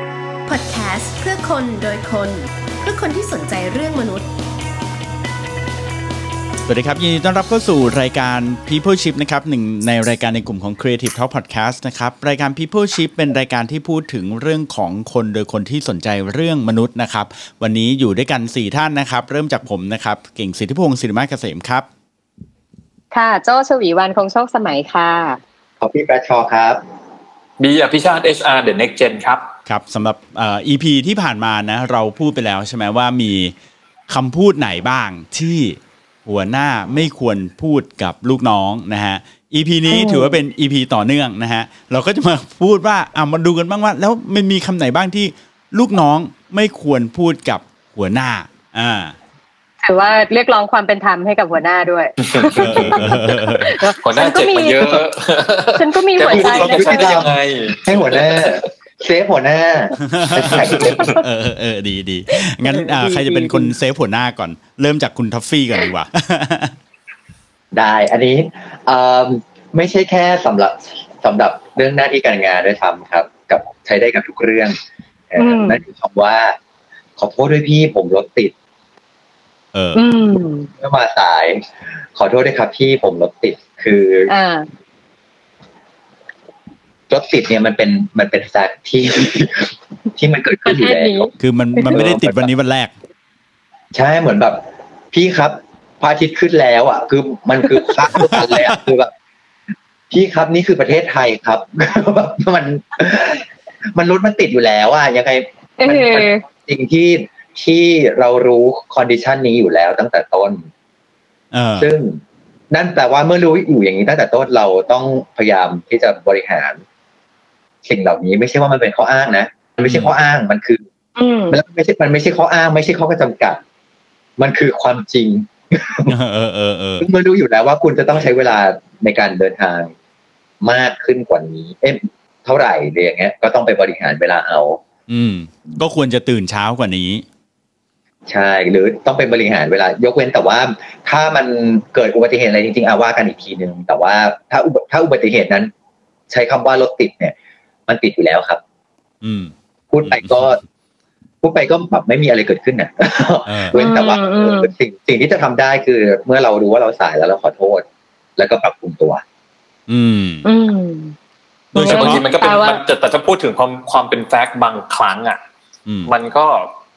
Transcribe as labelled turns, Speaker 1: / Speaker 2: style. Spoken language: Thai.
Speaker 1: Podcast เพื่อคนโดยคน เพื่อคนที่สนใจเรื่องมนุษย์
Speaker 2: สวัสดีครับ ยินดีต้อนรับเข้าสู่รายการ People Ship นะครับหนึ่งในรายการในกลุ่มของ Creative Talk Podcast นะครับ รายการ People Ship เป็นรายการที่พูดถึงเรื่องของคนโดยคนที่สนใจเรื่องมนุษย์นะครับ วันนี้อยู่ด้วยกัน 4 ท่านนะครับ เริ่มจากผมนะครับ เก่งสิทธิพงศ์สิริมาเกษมครับ
Speaker 3: ค่ะ โจชวีวันคงโชคสมัยค่ะ
Speaker 4: ขอพี่ประชอครับ
Speaker 5: บีอภิชาติ HR The Next Gen ครับ
Speaker 2: ครับสำหรับเอ่อ EP ที่ผ่านมานะ เราพูดไปแล้วใช่ไหมว่ามีคำพูดไหนบ้างที่หัวหน้าไม่ควรพูดกับลูกน้องนะฮะ EP นี้ถือว่าเป็น EP ต่อเนื่องนะฮะ เราก็จะมาพูดว่าอ่ะมาดูกันบ้างว่า แล้วมันมีคำไหนบ้างที่ลูกน้องไม่ควรพูดกับหัวหน้าอ่า
Speaker 3: ถือว่าเรียกร้องความเป็นธรรมให้กับหัวหน้าด้วย
Speaker 5: หัวหน้าเจ็บมาเยอะ
Speaker 3: ฉันก็มี
Speaker 5: แก
Speaker 3: หัว
Speaker 5: พูด
Speaker 3: ใจนะ
Speaker 4: วิธี
Speaker 5: กับฉัน
Speaker 3: คะ
Speaker 5: ได้
Speaker 4: ดาว
Speaker 5: ยังไง
Speaker 4: ให้หัวหน้า เซฟหัวหน้าไปถ่ายเก็บ
Speaker 2: เออเออเออดีดีงั้น อ่าใครจะเป็นคนเซฟหัวหน้าก่อน เริ่มจากคุณทัฟฟี่ก่อนดีกว่า
Speaker 4: ได้ อันนี้เอิ่มไม่ใช่แค่สำหรับสำหรับเรื่องหน้าที่การงานด้วยทำครับ กับใช้ได้กับทุกเรื่องเอ่ออนั่นคือคำว่า ขอโทษด้วยพี่ผมรถติด
Speaker 2: เออ
Speaker 3: อืม
Speaker 4: เมื่อมาสาย ขอโทษด้วยครับพี่ผมรถติด คือ
Speaker 3: อ่า
Speaker 4: รถติดเนี่ยมันเป็นมันเป็นสัตว์ที่ ที่มันเกิดขึ้นอยู่
Speaker 3: ป
Speaker 4: แล้
Speaker 3: ระเทศนี้
Speaker 4: ว
Speaker 2: คือมันมันไม่ได้ติดวันนี้วันแรก
Speaker 4: ใช่เหมือนแบบ พี่ครับพระอาทิตย์ขึ้นแล้ว อ่ะ คือมันคือคาดกันแล้วคือแบบพี่ครับนี่คือประเทศไทยครับ มัน มันรถมันติดอยู่แล้วอ่ะยังไง
Speaker 3: เอ
Speaker 4: มัน
Speaker 3: อ
Speaker 4: มันสิ่งที่ที่เรารู้คอนดิชันนี้อยู่แล้วตั้งแต่ต้น
Speaker 2: เออ
Speaker 4: ซึ่งนั่นแปลว่าเมื่อรู้อยู่อย่างนี้ตั้งแต่ต้นเราต้องพยายามที่จะบริหาร สิ่งเหล่านี้ไม่ใช่ว่ามันเป็นข้ออ้างนะมันไม่ใช่ข้ออ้างมันคือ
Speaker 3: อืม
Speaker 4: แล้วไม่ใช่มันไม่ใช่ข้ออ้าง ไม่ใช่ข้อจำกัด มันคือความจริง
Speaker 2: เออเออเออ
Speaker 4: เมื่อรู้อยู่แล้วว่าคุณจะต้องใช้เวลาในการเดินทางมากขึ้นกว่านี้ เอ๊ะเท่าไหร่อะไรอย่างเงี้ย ก็ต้องไปบริหารเวลาเอา
Speaker 2: อืม ก็ควรจะตื่นเช้ากว่านี้
Speaker 4: ใช่ หรือต้องไปบริหารเวลา ยกเว้นแต่ว่า ถ้ามันเกิดอุบัติเหตุอะไรจริงๆอาว่ากันอีกทีนึง แต่ว่าถ้าอุบัถ้าอุบัติเหตุนั้น ใช้คำว่ารถติดเนี่ย มันติดอยู่แล้วครับ
Speaker 2: อืม
Speaker 4: พูดไปก็ พูดไปก็แบบไม่มีอะไรเกิดขึ้นน่ะ
Speaker 2: เออ
Speaker 4: เว้นแต่ว่า
Speaker 3: อืมอืม
Speaker 4: สิ่งสิ่งที่จะทำได้คือ เมื่อเรารู้ว่าเราสายแล้วเราขอโทษ แล้วก็ปรับปรุงตัว
Speaker 2: อืม
Speaker 3: อืม
Speaker 2: โดยเฉ
Speaker 5: แต่บาง
Speaker 2: พาะ
Speaker 5: ทีมันก็เป็น
Speaker 3: แต่ว่ามั
Speaker 5: นแต่แต่ถ้าพูดถึงความความเป็นแฟกต์บางครั้งอ่ะ
Speaker 2: อืม
Speaker 5: มันก็